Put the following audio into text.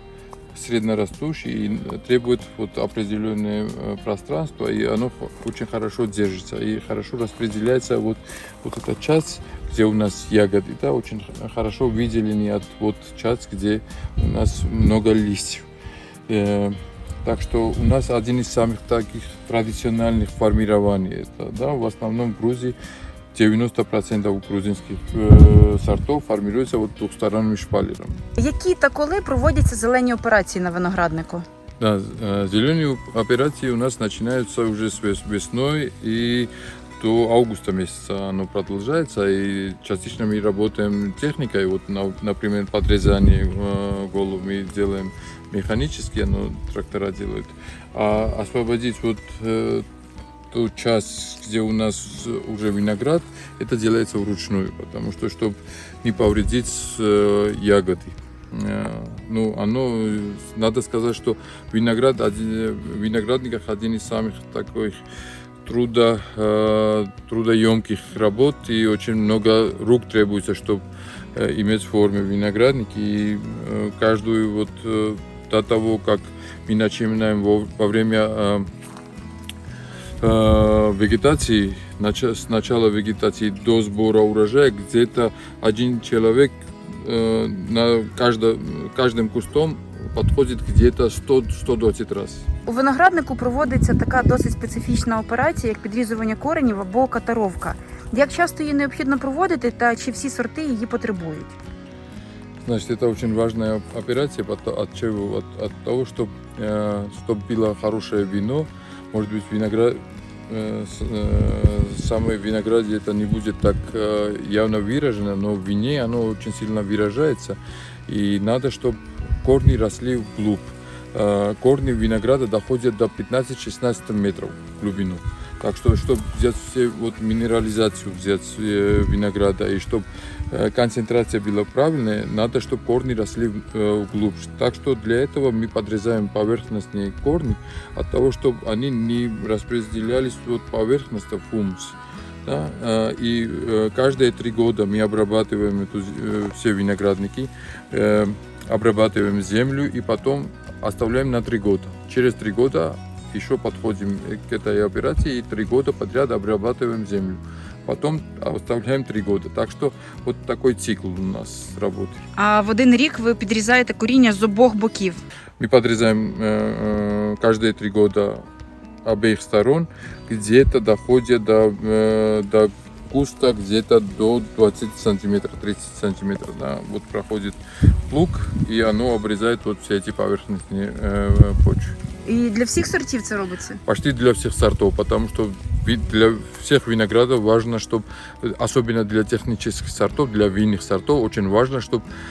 среднорастущий и требует вот определенное э, пространство, и оно очень хорошо держится и хорошо распределяется. Вот, вот эта часть, где у нас ягоды, да, очень хорошо выделены от вот часть, где у нас много листьев. Так что у нас один из самых таких традициональных формирований это, да, в основном в Грузии 90% грузинських э, сортов формируется вот двухсторонним шпалером. Які та коли проводяться зелені операції на винограднику? Да, э, зеленые операции у нас начинаются уже с весной и до августа месяца оно продолжается. И частично мы работаем техникой, вот, например, подрезание э, голову мы делаем механически, оно трактора делают. А освободить вот э, ту часть, где у нас уже виноград, это делается вручную, потому что, чтобы не повредить э, ягоды. Э, Ну, оно, э, надо сказать, что виноград, один, в виноградниках один из самых таких трудо, э, трудоемких работ, и очень много рук требуется, чтобы э, иметь в форме виноградники. И э, каждую вот э, до того, как мы начинаем во, во время э, э, вегетации, нача, с начала вегетации до сбора урожая, где-то один человек э, на каждо, каждым кустом Подходить где-то 100-120 раз. У винограднику проводиться така досить специфічна операція, як підрізування коренів або катаровка. Як часто її необхідно проводити, та чи всі сорти її потребують? Значит, это очень важная операция от чего? От, от того, чтобы чтоб было хорошее вино, может быть, виноград, э, э, самое винограде это не будет так э, явно выражено, но в вине оно очень сильно выражается. И надо, чтобы корни росли вглубь. Э, Корни винограда доходят до 15-16 метров в глубину. Так что, чтобы взять все вот минерализацию взять э, винограда и чтобы э, концентрация была правильная, надо, чтобы корни росли э, глубже. Так что для этого мы подрезаем поверхностные корни от того, чтобы они не распределялись вот поверхностно в хумус. Да? э, И э, каждые три года мы обрабатываем эту, э, все виноградники, э, обрабатываем землю и потом оставляем на три года. Через три года еще подходим к этой операции и три года подряд обрабатываем землю потом оставляем три года. Так что вот такой цикл у нас работы. А в один рік вы подрезаете коріння з обох боків. Мы подрезаем э, э, каждые три года обеих сторон, где-то доходя до, э, до куста где-то до 20 сантиметров, 30 сантиметров. Да. Вот проходит плуг, и оно обрезает вот все эти поверхностные э, почвы. И для всех сортів це робиться? Почти для всех сортов, потому что для всех виноградов важно, чтобы, э, особенно для технических сортов, для винных сортов, очень важно, чтобы